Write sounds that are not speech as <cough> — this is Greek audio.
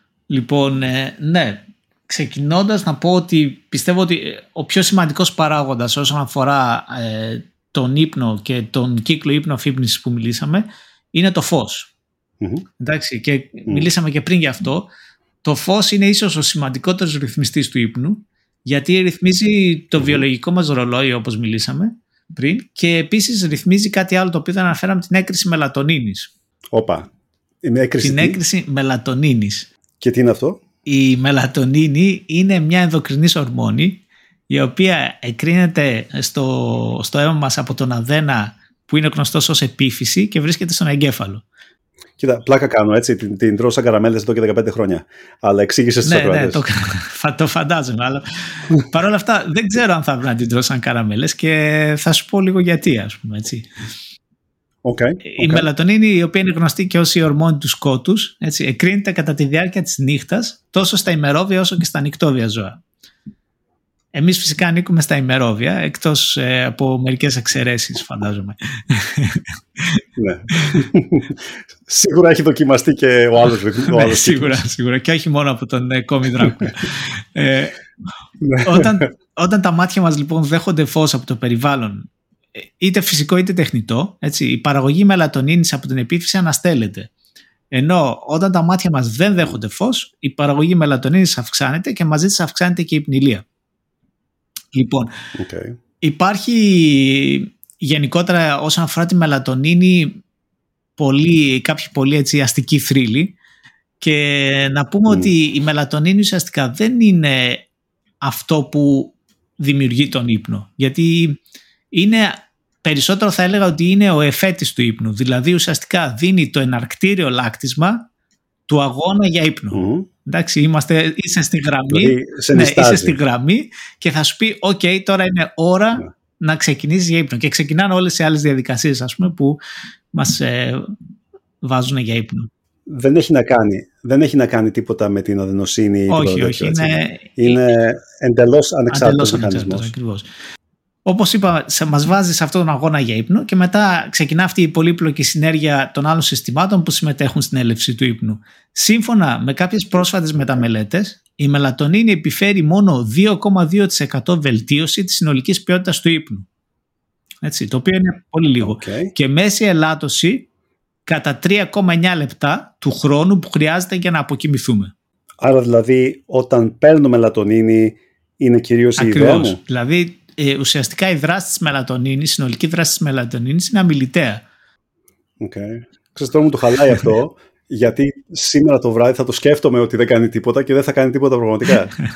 Λοιπόν, ε, ναι, ξεκινώντας να πω ότι πιστεύω ότι ο πιο σημαντικός παράγοντας όσον αφορά ε, τον ύπνο και τον κύκλο ύπνο αφύπνισης που μιλήσαμε είναι το φως. Εντάξει, και μιλήσαμε και πριν γι' αυτό. Το φως είναι ίσως ο σημαντικότερος ρυθμιστής του ύπνου γιατί ρυθμίζει το βιολογικό μας ρολόι όπως μιλήσαμε πριν και επίσης ρυθμίζει κάτι άλλο το οποίο δεν αναφέραμε την έκρηση μελατονίνης. Όπα. Είναι έκρηση την τι; έκρηση μελατονίνης. Και τι είναι αυτό; Η μελατονίνη είναι μια ενδοκρινής ορμόνη η οποία εκρίνεται στο, στο αίμα μας από τον αδένα που είναι γνωστός ως επίφυση και βρίσκεται στον εγκέφαλο. Κοίτα, πλάκα κάνω έτσι. Την, την τρώω σαν καραμέλες εδώ και 15 χρόνια. Αλλά εξήγησες τις ναι, ναι, το, <laughs> το φαντάζομαι. Αλλά <laughs> παρ' όλα αυτά δεν ξέρω αν θα βρει να την τρώω σαν καραμέλες και θα σου πω λίγο γιατί, ας πούμε έτσι. Okay, η μελατονίνη, η οποία είναι γνωστή και ως η ορμόνη του σκότους, έτσι, εκρίνεται κατά τη διάρκεια της νύχτας τόσο στα ημερόβια όσο και στα νυχτόβια ζώα. Εμείς φυσικά ανήκουμε στα ημερόβια, εκτός ε, από μερικές εξαιρέσεις φαντάζομαι. Ναι. σίγουρα έχει δοκιμαστεί και ο άλλος ρυθμός. ναι, σίγουρα, σίγουρα. Και όχι μόνο από τον ε, Κόμι Δράκουλα. ε, ναι. όταν, όταν τα μάτια μας λοιπόν δέχονται φως από το περιβάλλον, ε, είτε φυσικό είτε τεχνητό, έτσι, η παραγωγή μελατονίνης από την επίφυση αναστέλλεται. Ενώ όταν τα μάτια μας δεν δέχονται φως, η παραγωγή μελατονίνης αυξάνεται και μαζί της αυξάνεται και η πνηλία. Λοιπόν, okay. υπάρχει γενικότερα όσον αφορά τη μελατονίνη πολύ, κάποιοι πολύ έτσι αστικοί θρύλοι. Και να πούμε ότι η μελατονίνη ουσιαστικά δεν είναι αυτό που δημιουργεί τον ύπνο. Γιατί είναι περισσότερο θα έλεγα ότι είναι ο εφέτης του ύπνου. Δηλαδή ουσιαστικά δίνει το εναρκτήριο λάκτισμα του αγώνα για ύπνο. Εντάξει, είμαστε, είσαι στη γραμμή. Δηλαδή, ναι, είσαι στη γραμμή και θα σου πει: OK, τώρα είναι ώρα ναι. να ξεκινήσεις για ύπνο. Και ξεκινάνε όλες οι άλλες διαδικασίες, ας πούμε, που μας ε, βάζουν για ύπνο. Δεν έχει, να κάνει, δεν έχει να κάνει τίποτα με την αδενοσύνη. Όχι, όχι. Είναι, είναι εντελώς ανεξάρτητος μηχανισμός. Όπως είπα, μας βάζει σε αυτόν τον αγώνα για ύπνο και μετά ξεκινά αυτή η πολύπλοκη συνέργεια των άλλων συστημάτων που συμμετέχουν στην έλευση του ύπνου. Σύμφωνα με κάποιες πρόσφατες μεταμελέτες, η μελατονίνη επιφέρει μόνο 2,2% βελτίωση της συνολικής ποιότητας του ύπνου. Έτσι, το οποίο είναι πολύ λίγο. Και μέση ελάττωση κατά 3,9 λεπτά του χρόνου που χρειάζεται για να αποκοιμηθούμε. Άρα δηλαδή όταν παίρνω μελατονίνη είναι κυρίως η ιδέα μου; Δηλαδή ε, ουσιαστικά η δράση της μελατονίνης, η συνολική δράση της μελατονίνης είναι αμιλητέα. Οκ. Okay. Ξέρεις τώρα μου το χαλάει <laughs> αυτό, γιατί σήμερα το βράδυ θα το σκέφτομαι ότι δεν κάνει τίποτα και δεν θα κάνει τίποτα πραγματικά.